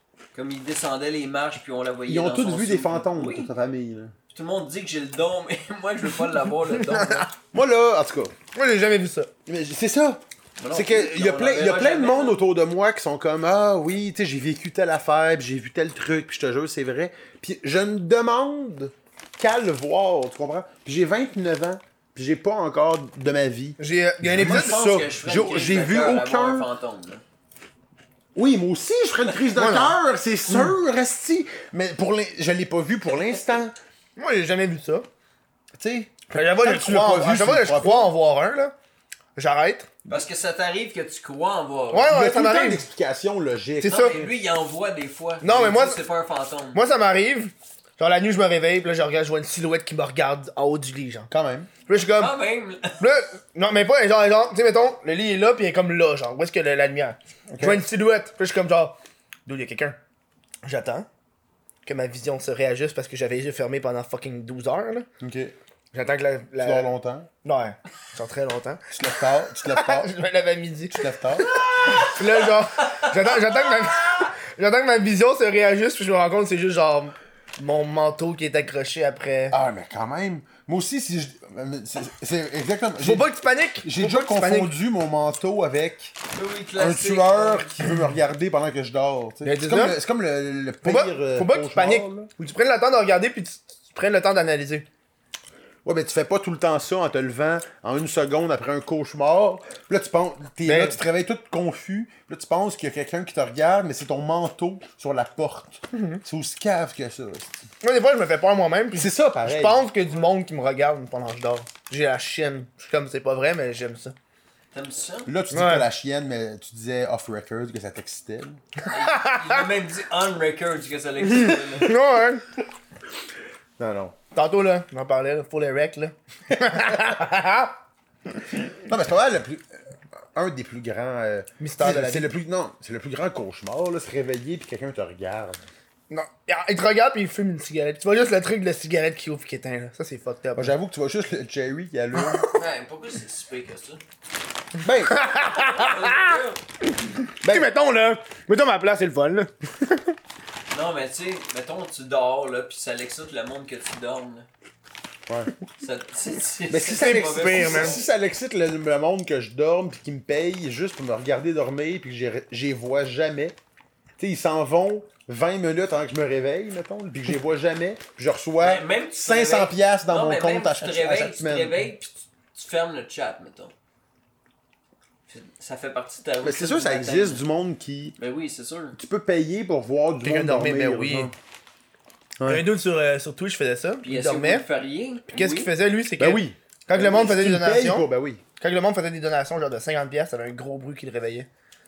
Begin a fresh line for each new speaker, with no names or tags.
Comme il descendait les marches, puis on la voyait.
Ils ont
dans
tous
son
vu des
sou-
fantômes,
Oui.
toute ta famille. là.
Tout le monde dit que j'ai le don, mais moi je veux pas l'avoir le don. là.
Moi, là, en tout cas,
Moi, j'ai jamais vu ça.
mais c'est ça.
Mais non,
C'est que il y a
on
plein,
en
y a
verra
plein de
jamais,
monde
là.
autour de moi qui sont comme ah oui, tu sais j'ai vécu telle affaire, puis j'ai vu tel truc, puis je te jure c'est vrai. Puis je ne demande qu'à le voir, tu comprends Puis j'ai 29 ans, puis j'ai pas encore de ma vie.
J'ai, euh, il y a un
Moi,
épisode
je pense
ça.
que je ferais
J'ai-
une crise
j'ai
de
vu
cœur à
aucun-
voir un fantôme, là.
Oui, moi aussi je ferais une crise de
Voilà.
cœur, c'est sûr, resti. Mais pour l'in- je l'ai pas vu pour l'instant,
Moi, j'ai jamais vu ça.
tu sais.
À chaque fois que
Quand
je
tu l'as
crois en-
pas
à
vu,
chaque
tu
fois
le
que je
crois
crois en voir un, là, j'arrête.
Parce que ça t'arrive que tu crois en voir.
Ouais,
Il y a
ouais,
tout
ça
le temps une
m'arrive.
explication logique.
C'est
Non,
ça.
mais lui, il en voit des fois.
Non,
Il
mais
dit
moi,
que C'est pas un fantôme.
Moi, ça m'arrive. Genre, la nuit, je me réveille, puis là, je regarde, je vois une silhouette qui me regarde en haut du lit, genre.
Quand même.
Puis là, je suis comme.
Quand même. là.
Puis là, non, mais pas, genre, genre, tu sais, mettons, le lit est là, puis il est comme là, genre. Où est-ce que le- la lumière Je vois une silhouette, puis là, je suis comme, genre, d'où il y a quelqu'un. J'attends que ma vision se réajuste parce que j'avais les yeux fermés pendant fucking 12 heures, là.
Ok. Tu
J'attends que la. la...
dors longtemps.
Ouais, genre très longtemps.
Tu te lèves tard. Tu te lèves tard.
je
tu
me lève à midi.
te lèves tard.
Puis là, genre, j'attends, j'attends, que ma, j'attends que ma vision se réajuste, puis je me rends compte que c'est juste genre mon manteau qui est accroché après.
Ah mais quand même. Moi aussi si je euh, c'est- c'est exactement.
Faut
j'ai-
pas que tu paniques!
J'ai
Faut
déjà
pas que tu paniques.
confondu mon manteau avec
Oui,
un
classique.
tueur qui veut me regarder pendant que je dors. tu sais.
Mais
C'est
dis-le.
comme, le- c'est comme le, le
Faut
pire.
pas,
euh,
faut pas que tu
cauchemar,
paniques.
là.
Faut que tu prennes le temps de regarder, puis tu, tu prennes le temps d'analyser.
Ouais, mais tu fais pas tout le temps ça en te levant en une seconde après un cauchemar. Puis là, tu penses, t'es
Ben-
là, tu te réveilles tout confus. Puis Là, tu penses qu'il y a quelqu'un qui te regarde, mais c'est ton manteau sur la porte. C'est aussi cave que ça.
Moi, des fois, je me fais peur moi-même. Puis
C'est ça, pareil.
je pense que du monde qui me regarde pendant que je dors. J'ai la chienne. Je suis comme, c'est pas vrai, mais j'aime ça.
T'aimes ça?
Là, tu dis
Ouais.
pas la chienne, mais tu disais off-record que ça t'excitait. là.
Il a même dit on record que ça l'existe. là.
Non, hein?
Non, non.
Tantôt, là, on en parlait, là, pour les recs, là.
Non, mais c'est pas mal le plus. euh, Un des plus grands. euh,
Mystère de la
c'est
vie.
le plus Non, c'est le plus grand cauchemar, là, se réveiller puis quelqu'un te regarde.
Non. Il te regarde puis il fume une cigarette. Tu vois juste le truc de la cigarette qui ouvre qui éteint, là. Ça, c'est fucked up.
Moi, j'avoue que tu vois juste le cherry qui allume.
Ouais, pourquoi c'est si pire que ça?
ben,
Tu sais, mettons, là. Mettons ma place, c'est le fun, là.
Non, mais tu sais, mettons, tu dors, là, pis ça l'excite le monde que tu dormes, là.
Ouais.
Ça, c'est, c'est,
mais si ça l'excite,
mauvais.
man.
si ça l'excite le, le monde que je dorme puis qu'il me paye juste pour me regarder dormir puis que j'ai- j'y vois jamais. Tu sais, ils s'en vont 20 minutes avant que je me réveille, mettons, puis que j'y vois jamais. Puis je reçois
Mais Ben, même tu te
500
réveilles-
piastres dans
Non,
mon
mais même
compte à,
tu
chaque-
te
à
réveilles,
chaque semaine.
Tu te réveilles, pis tu, tu fermes le chat, mettons. Puis Ça fait partie de ta routine.
mais c'est sûr, ça
du matin.
existe du monde qui.
Mais oui, c'est sûr.
Tu peux payer pour voir du
Quelqu'un
monde
dormait,
dormir.
ben oui.
genre.
Il y a un dude sur, euh, sur Twitch faisait ça.
Puis
Il
est-ce que vous
dormait.
le feriez?
Puis qu'est-ce
Oui.
qu'il faisait, lui, c'est que.
Ben oui.
Quand le monde faisait des
Paye
donations.
pour, ben oui.
Quand le monde faisait des donations, genre de 50$, piastres, ça avait un gros bruit qui le réveillait.